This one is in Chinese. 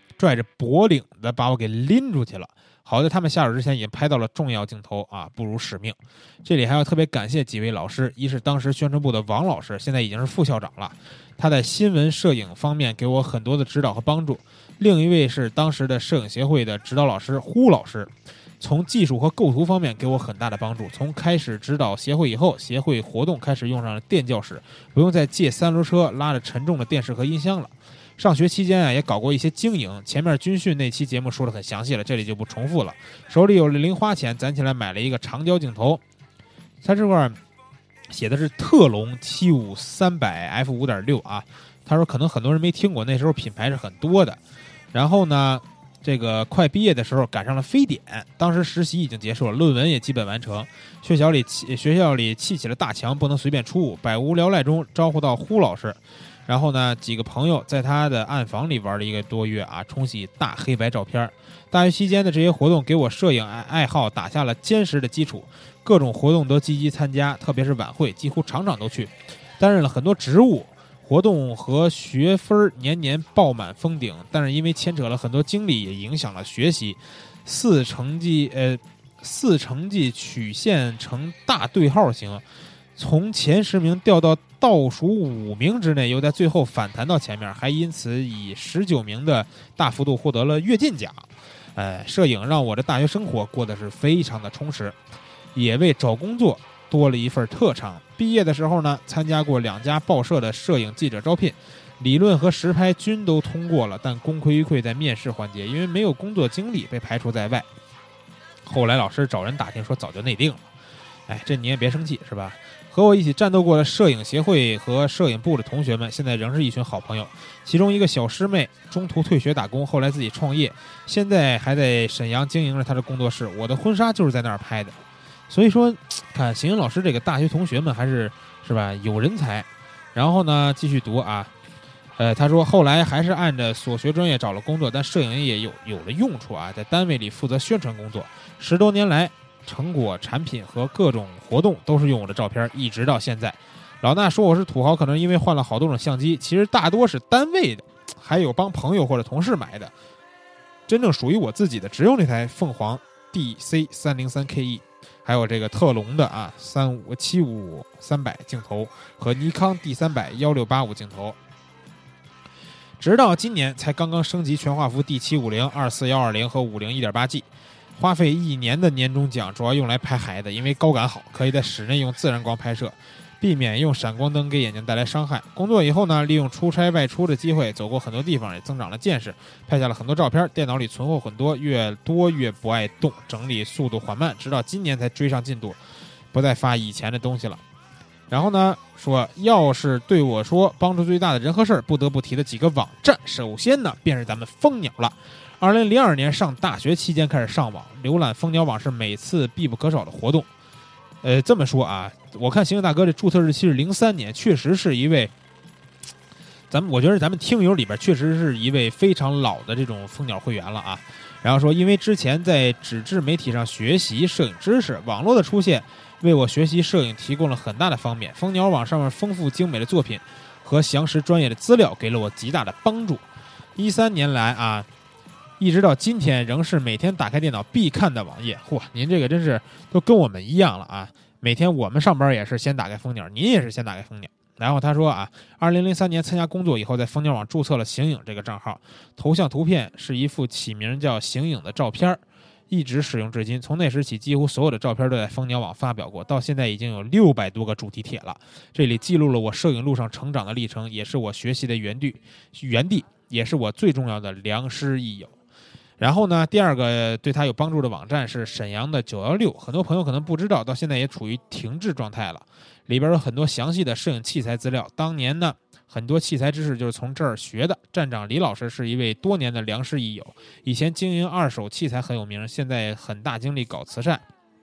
拽着脖领子把我给拎出去了。好在他们下手之前也拍到了重要镜头啊，不辱使命。这里还要特别感谢几位老师，一是当时宣传部的王老师，现在已经是副校长了，他在新闻摄影方面给我很多的指导和帮助；另一位是当时的摄影协会的指导老师呼老师，从技术和构图方面给我很大的帮助。从开始指导协会以后，协会活动开始用上了电教室，不用再借三轮车拉着沉重的电视和音箱了。上学期间啊，也搞过一些经营。前面军训那期节目说的很详细了，这里就不重复了。手里有了零花钱，攒起来买了一个长焦镜头，它这块儿写的是特龙七五三百 f 五点六啊。他说可能很多人没听过，那时候品牌是很多的。然后呢，这个快毕业的时候赶上了非典，当时实习已经结束了，论文也基本完成。学校里砌学校里砌起了大墙，不能随便出入。百无聊赖中招呼到呼老师。然后呢，几个朋友在他的暗房里玩了一个多月啊，冲洗大黑白照片儿。大学期间的这些活动给我摄影爱爱好打下了坚实的基础，各种活动都积极参加，特别是晚会，几乎场场都去，担任了很多职务。活动和学分儿年年爆满封顶，但是因为牵扯了很多精力，也影响了学习。四成绩，呃，四成绩曲线呈大对号形，从前十名掉到倒数五名之内，又在最后反弹到前面，还因此以十九名的大幅度获得了跃进奖。呃，摄影让我的大学生活过得是非常的充实，也为找工作多了一份特长。毕业的时候呢，参加过两家报社的摄影记者招聘，理论和实拍均都通过了，但功亏一篑在面试环节，因为没有工作经历被排除在外。后来老师找人打听说早就内定了，哎，这你也别生气是吧？和我一起战斗过的摄影协会和摄影部的同学们，现在仍是一群好朋友。其中一个小师妹中途退学打工，后来自己创业，现在还在沈阳经营着她的工作室。我的婚纱就是在那儿拍的。所以说，看邢云老师这个大学同学们还是是吧有人才。然后呢，继续读啊，呃，他说后来还是按着所学专业找了工作，但摄影也有有了用处啊，在单位里负责宣传工作。十多年来，成果、产品和各种活动都是用我的照片，一直到现在。老衲说我是土豪，可能因为换了好多种相机，其实大多是单位的，还有帮朋友或者同事买的。真正属于我自己的只有那台凤凰 DC 三零三 E KE，还有这个特龙的啊三五七五三百镜头和尼康 D 三百幺六八五镜头。直到今年才刚刚升级全画幅 D 七五零、二四幺二零和五零一点八 G，花费一年的年终奖主要用来拍孩子，因为高感好，可以在室内用自然光拍摄，避免用闪光灯给眼睛带来伤害。工作以后呢，利用出差外出的机会，走过很多地方，也增长了见识，拍下了很多照片，电脑里存货很多，越多越不爱动，整理速度缓慢，直到今年才追上进度，不再发以前的东西了。然后呢，说要是对我说帮助最大的人和事儿，不得不提的几个网站，首先呢便是咱们蜂鸟了。二零零二年上大学期间开始上网，浏览蜂鸟网是每次必不可少的活动。呃，这么说啊，我看行星大哥这注册日期是零三年，确实是一位，咱们我觉得咱们听友里边确实是一位非常老的这种蜂鸟会员了啊。然后说，因为之前在纸质媒体上学习摄影知识，网络的出现为我学习摄影提供了很大的方便。蜂鸟网上面丰富精美的作品和详实专业的资料，给了我极大的帮助。一三年来啊，一直到今天，仍是每天打开电脑必看的网页。嚯，您这个真是都跟我们一样了啊！每天我们上班也是先打开蜂鸟，您也是先打开蜂鸟。然后他说啊，二零零三年参加工作以后，在蜂鸟网注册了“形影”这个账号，头像图片是一幅起名叫“形影”的照片儿，一直使用至今。从那时起，几乎所有的照片都在蜂鸟网发表过，到现在已经有六百多个主题帖了。这里记录了我摄影路上成长的历程，也是我学习的原地，原地也是我最重要的良师益友。然后呢，第二个对他有帮助的网站是沈阳的九幺六，很多朋友可能不知道，到现在也处于停滞状态了。里边有很多详细的摄影器材资料。当年呢，很多器材知识就是从这儿学的。站长李老师是一位多年的良师益友，以前经营二手器材很有名，现在很大精力搞慈善。